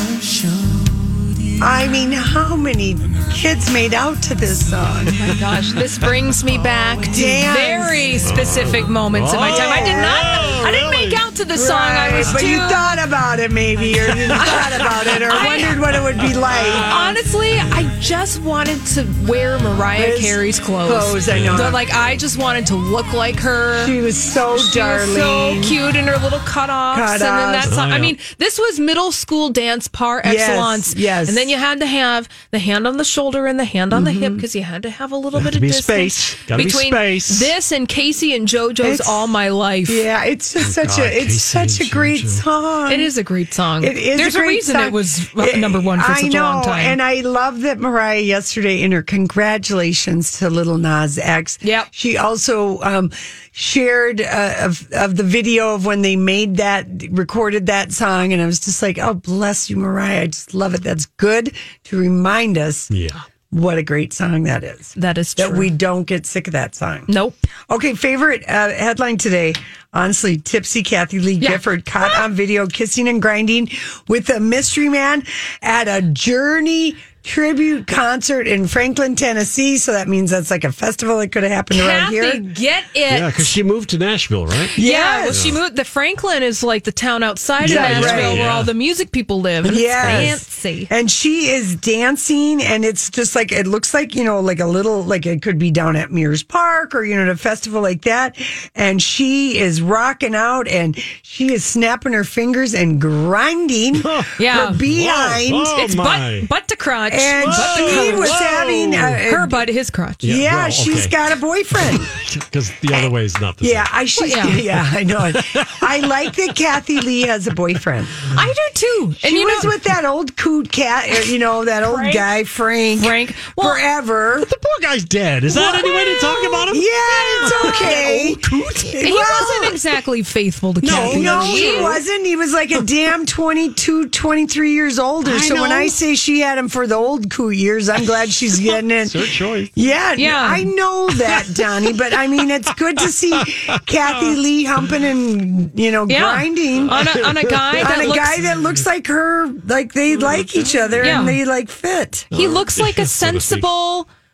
I mean, how many kids made out to this song? Oh my gosh, this brings me back to Dance. very specific moments in my time. I did not, I didn't make out to this song. I was but too. you thought about it maybe, or you thought about it, or I- Uh, wondered what it would be like. Honestly, I just wanted to wear Mariah Liz Carey's clothes. clothes, I know. They're like I just wanted to look like her. She was so She was darling. so cute in her little cutoffs, and then Cutoffs. that's. Oh, I yeah. mean, this was middle school dance par Yes, excellence. yes. And then you had to have the hand on the shoulder and the hand on the hip Mm-hmm. because you had to have a little bit Had to of be distance space. Gotta be between space. this and Casey and JoJo's It's- all my life. Yeah, it's just such God, a it's Casey such a and great Jojo. song. It is a great song. It is There's a, a, great reason song. it was uh, number one for I such know, a long time. And I love that Mariah yesterday in her congratulations to Little Nas X. Yep. She also um, shared uh, of, of the video of when they made that, recorded that song. And I was just like, oh, bless you, Mariah. I just love it. That's good to remind us Yeah. what a great song that is. that is true. That we don't get sick of that song. nope. Okay, favorite uh, headline today. Honestly, tipsy Kathy Lee Yeah. Ah! Gifford caught on video kissing and grinding with a mystery man at a Journey tribute concert in Franklin, Tennessee. So that means that's like a festival that could have happened around Kathy, here. get it. Yeah, because she moved to Nashville, right? Yeah, well, Yes. she moved. The Franklin is like the town outside Yeah, of Nashville right. where Yeah. all the music people live. And Yes. It's fancy. And she is dancing, and it's just like it looks like you know, like a little like it could be down at Mears Park or you know, at a festival like that. And she is rocking out, and she is snapping her fingers and grinding Yeah. her behind. Whoa, whoa. It's Oh, my. butt, butt to crotch. And butt to she crotch. was Whoa. having a, a- Her butt, his crotch. Yeah, well, okay. she's got a boyfriend. Because the other way is not the yeah, same. I should. Well, Yeah. Oh, yeah. I know. it. I like that Kathy Lee has a boyfriend. I do too. She you was know, with that old coot cat, or, you know, that old Frank? guy Frank, Frank. Well, forever. The poor guy's dead. Is that any way to talk about him? Yeah, it's okay. Old coot. he Well- wasn't exactly faithful to oh, No, Kathy. no, Lee. he wasn't. He was like a damn 22, 23 years older. I so when know. I say she had him for the old coot years, I'm glad she's getting It's it. her choice. Yeah, n- Yeah. I know that, Donnie, but I mean, it's good to see Kathy Lee humping and, you know, Oh. Yeah. grinding on a, on a guy that on a looks, Mm-hmm. guy that looks like her, like they like each other Yeah. and they like fit. He looks like a So to speak. sensible